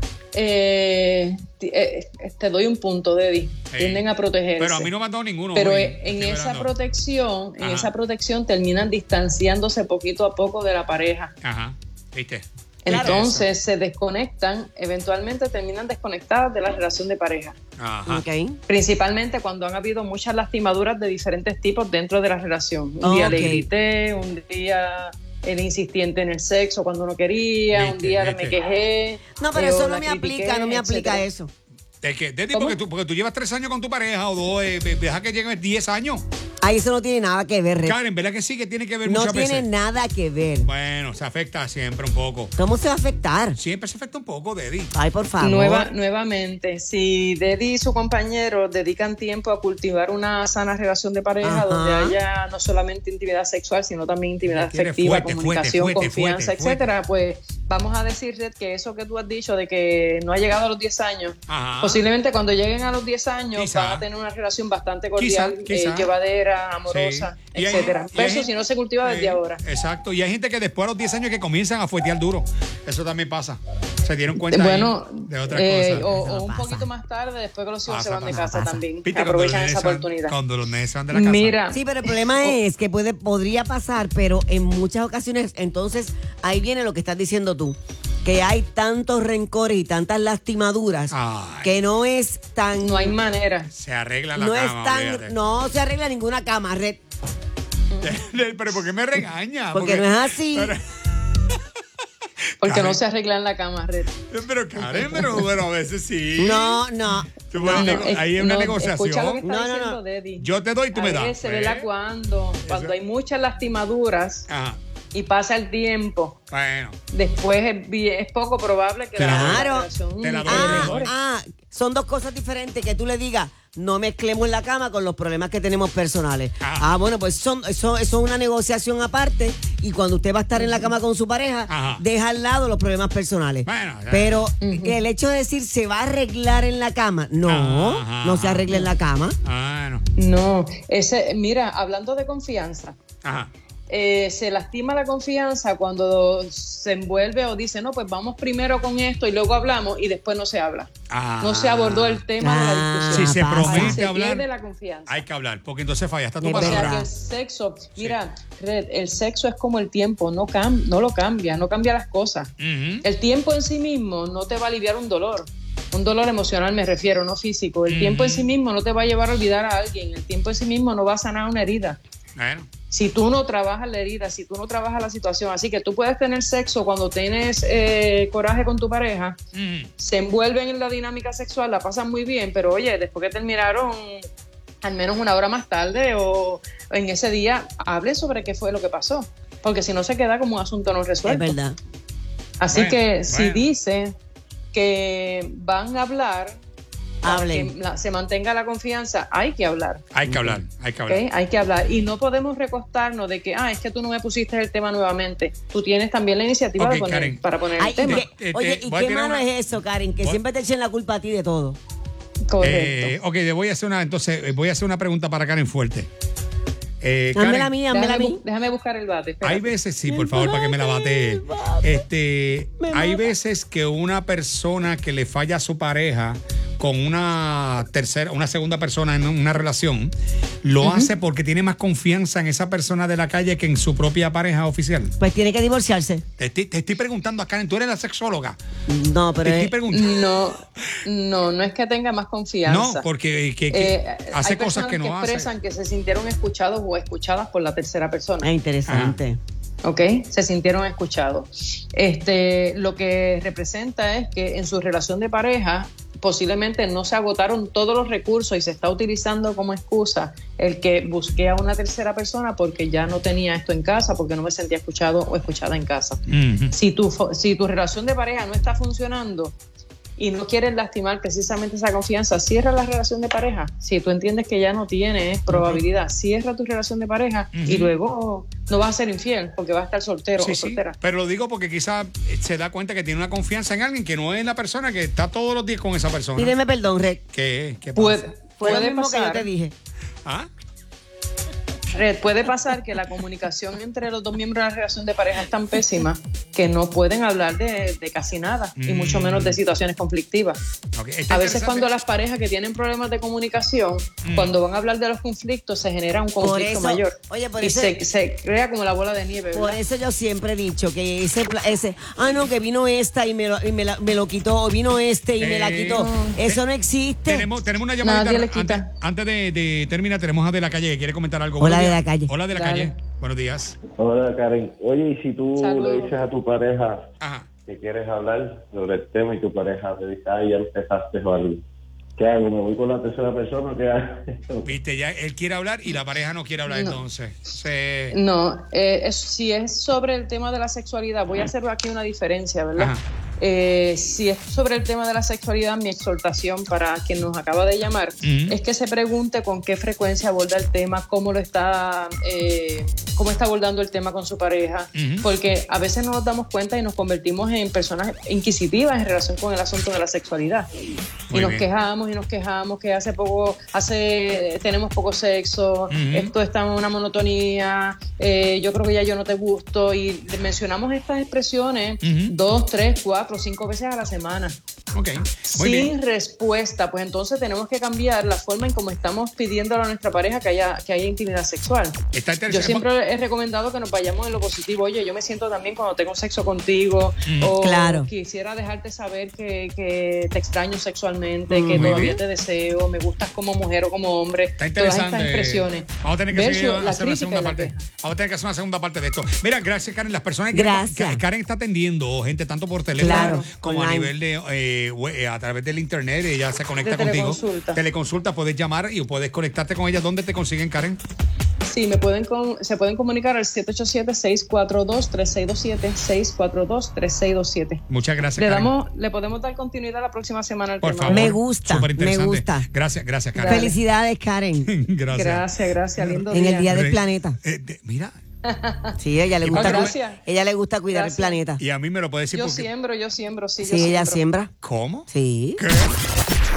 Eh, ti- eh, te doy un punto, Debbie. Sí. Tienden a protegerse. Pero a mí no me han dado ninguno. Pero hoy, eh, en de esa verdad, no. protección, en Ajá. esa protección terminan distanciándose poquito a poco de la pareja. Ajá, viste. Claro. Entonces se desconectan, eventualmente terminan desconectadas de la relación de pareja. Ajá. Ok. Principalmente cuando han habido muchas lastimaduras de diferentes tipos dentro de la relación. Un Ah, día ok. le grité, un día el insistente en el sexo cuando no quería, un Viste, día viste. me quejé. No, pero yo eso la no me critiqué, aplica, no me aplica etcétera. eso. Es que, Debbie, ¿Cómo? porque tú, porque tú llevas tres años con tu pareja o dos, eh, ve- deja que lleguen 10 años. Ahí eso no tiene nada que ver, Rex. Karen, ¿verdad que sí que tiene que ver No muchas tiene veces? nada que ver. Bueno, se afecta siempre un poco. ¿Cómo se va a afectar? Siempre se afecta un poco, Debbie. Ay, por favor. Nueva- nuevamente, si Dedi y su compañero dedican tiempo a cultivar una sana relación de pareja Ajá. donde haya no solamente intimidad sexual, sino también intimidad Quiere afectiva, fuerte, fuerte, comunicación, fuerte, confianza, fuerte, etcétera, pues vamos a decir Red, que eso que tú has dicho de que no ha llegado a los 10 años, Ajá. posiblemente cuando lleguen a los 10 años Ah. Quizá. van a tener una relación bastante cordial, Quizá, quizá. eh, llevadera, amorosa, Sí. Y hay- etcétera. y Pero hay eso gente- si no se cultiva desde Sí, ahora. Exacto. Y hay gente que después a los 10 años que comienzan a fuetear duro. Eso también pasa. Se dieron cuenta ahí Bueno, de otras eh, cosas. o, Eso o un pasa. poquito más tarde, después que los hijos Pasa, se van de pasa, casa pasa. también, Viste, cuando aprovechan los esa nenes se van- oportunidad. Cuando los nenes se van de la casa. Mira, Sí, pero el Oh. problema es que puede, podría pasar, pero en muchas ocasiones, entonces ahí viene lo que estás diciendo tú, que hay tantos rencores y tantas lastimaduras Ay. que no es tan, no hay manera. Se arregla la no cama. es tan, olvídate. no se arregla ninguna cama, red, pero ¿por qué me regaña? porque, no es así. Pero, Porque Karen. no se arregla en la cama, Red. pero Karen, pero bueno, a veces sí. No, no. Tú puedes No, nego- es- ahí es una no, Escucha lo que negociación. está No, no, diciendo no. Deddy. Yo te doy, tú A me das. veces, ¿verdad? ¿Eh? Ah. Cuando, cuando hay muchas lastimaduras Ajá. y pasa el tiempo, Bueno. después es, bi- es poco probable que la Claro. relación Te la doy, eh, te la Ah, doy. mejore. ah, son dos cosas diferentes que tú le digas, no mezclemos la cama con los problemas que tenemos personales. Ah. Ah, bueno, pues son, eso, eso es una negociación aparte y cuando usted va a estar en la cama con su pareja, Ajá. deja al lado los problemas personales. Bueno, ya. Pero el hecho de decir se va a arreglar en la cama, no, Ajá. no se arregla en la cama. Bueno. No, ese, mira, hablando de confianza, Ajá. eh, se lastima la confianza cuando se envuelve o dice, no, pues vamos primero con esto y luego hablamos y después no se habla. Ah. No se abordó el tema Ah, de la Si discusión. se pasa. Ahí promete se hablar, pierde la confianza. hay que hablar, porque entonces falla hasta tu Es O sea palabra. verdad. que el sexo, mira, Red, el sexo es como el tiempo, no, cam no lo cambia, no cambia las cosas. Ujú. El tiempo en sí mismo no te va a aliviar un dolor, un dolor emocional me refiero, no físico. El Ujú. tiempo en sí mismo no te va a llevar a olvidar a alguien, el tiempo en sí mismo no va a sanar una herida. Bueno. Si tú no trabajas la herida, si tú no trabajas la situación, así que tú puedes tener sexo cuando tienes eh, coraje con tu pareja, Ujú. se envuelven en la dinámica sexual, la pasan muy bien, pero oye, después que terminaron al menos una hora más tarde o en ese día, hable sobre qué fue lo que pasó, porque si no se queda como un asunto no Es resuelto. verdad. Así Bueno, que si bueno. dice que van a hablar, para Hablen. que la- se mantenga la confianza, hay que hablar. Hay que hablar, hay que ¿ok? hablar. Hay que hablar y no podemos recostarnos de que, ah, es que tú no me pusiste el tema nuevamente. Tú tienes también la iniciativa Ok, de poner- Karen. para poner Ay, el tema. y que- Eh, oye, te- ¿y voy a qué tirar malo una- es eso, Karen? Que Voy- siempre te echen la culpa a ti de todo. Correcto. Eh, ok, le voy a hacer una, entonces, eh, voy a hacer una pregunta para Karen Fuerte. Eh, Dámela a Karen, mí, dámela a Déjame, mí. bu- déjame buscar el bate. espérate. hay veces, sí, por favor, para que me la bate. Este, hay veces que una persona que le falla a su pareja con una tercera, una segunda persona en una relación, lo hace porque tiene más confianza en esa persona de la calle que en su propia pareja oficial. Pues tiene que divorciarse. Te estoy, te estoy preguntando a Karen, tú eres la sexóloga. No, pero te estoy es- preguntando. No, no, no es que tenga más No, confianza. porque eh, que- que Eh, hace hay cosas personas que no hace. expresan que se sintieron escuchados o escuchadas por la tercera persona, es interesante. Ah, ¿ok? Se sintieron escuchados. Este, lo que representa es que en su relación de pareja posiblemente no se agotaron todos los recursos y se está utilizando como excusa el que busqué a una tercera persona porque ya no tenía esto en casa, porque no me sentía escuchado o escuchada en casa. Ujú. si tu, fo- si tu relación de pareja no está funcionando, y no quieres lastimar precisamente esa confianza, cierra la relación de pareja. Si tú entiendes que ya no tienes probabilidad, cierra tu relación de pareja Ujú. y luego no vas a ser infiel porque vas a estar soltero Sí, o sí, soltera. pero lo digo porque quizás se da cuenta que tiene una confianza en alguien que no es la persona que está todos los días con esa persona. Pídeme perdón, Red. ¿Qué, qué pasa? Puede, Fue lo puede mismo que yo pasar, te dije. ¿Ah? Red, puede pasar que la comunicación entre los dos miembros de la relación de pareja es tan pésima que no pueden hablar de, de casi nada y mucho Mm. menos de situaciones conflictivas. Ok, está A veces interesante. Mm. cuando las parejas que tienen problemas de comunicación, cuando van a hablar de los conflictos, se genera un conflicto eso- mayor. oye, por y eso- se, se crea como la bola de nieve. Por ¿verdad? eso yo siempre he dicho que ese, pla- ese ah, no, que vino esta y me lo, y me la- me lo quitó, o vino este y me la quitó. Eh, Eso no existe. Tenemos, tenemos una llamada. Nadie le antes, quita. antes de, de terminar, tenemos a De La Calle que quiere comentar algo. Hola, Buenos De La días. Calle. Hola, De La Dale. Calle. Buenos días. Hola Karen, oye, y si tú Saludos. le dices a tu pareja Ajá. que quieres hablar sobre el tema y tu pareja te dice, ay, ya empezaste o algo, ¿qué hago? ¿Me voy con la tercera persona o qué hago? Viste, ya él quiere hablar y la pareja no quiere hablar No. entonces. Se- No, eh, es- si es sobre el tema de la sexualidad, voy a hacer aquí una diferencia, ¿verdad? Ajá. Eh, si es sobre el tema de la sexualidad, mi exhortación para quien nos acaba de llamar Ujú. es que se pregunte con qué frecuencia aborda el tema, cómo lo está, eh, cómo está abordando el tema con su pareja, Ujú. porque a veces no nos damos cuenta y nos convertimos en personas inquisitivas en relación con el asunto de la sexualidad Muy y nos bien. quejamos y nos quejamos que hace poco hace tenemos poco sexo Ujú. esto está en una monotonía eh, yo creo que ya yo no te gusto y le mencionamos estas expresiones Ujú. dos tres cuatro cinco veces a la semana Ok. Muy sin bien. respuesta pues entonces tenemos que cambiar la forma en cómo estamos pidiendo a nuestra pareja que haya que haya intimidad sexual Está yo interesante. siempre he recomendado que nos vayamos en lo positivo. Oye, yo me siento también cuando tengo sexo contigo. O Claro. quisiera dejarte saber que, que te extraño sexualmente, Mm, que muy todavía bien. te deseo, me gustas como mujer o como hombre. Está todas interesante. estas expresiones. Vamos a tener que Versus seguir la hacer una crítica y segunda la parte. queja. Vamos a tener que hacer una segunda parte de esto. Mira, gracias Karen. Las personas que Gracias. Karen está atendiendo gente tanto por teléfono Claro, como a online. nivel de eh, we- eh, a través del internet. Ella se conecta De contigo. teleconsulta. Teleconsulta, puedes llamar y puedes conectarte con ella. ¿Dónde te consiguen, Karen? Sí, me pueden con- se pueden comunicar al 787-642-3627. 642-3627. Muchas gracias. Le, Karen. damos, le podemos dar continuidad la próxima semana al Por tema. favor. Me gusta, Superinteresante. me gusta. Gracias, gracias, Karen. Dale. Felicidades, Karen, gracias. Gracias, gracias. Lindo en el Día del Re- Planeta. Eh, de- mira, Sí, ella le Y gusta, para- Gracias. ella le gusta cuidar Gracias. el planeta. y a mí me lo puede decir Yo porque. siembro, yo siembro, sí. yo Sí, ella siembro. siembra. ¿Cómo? Sí. ¿Qué?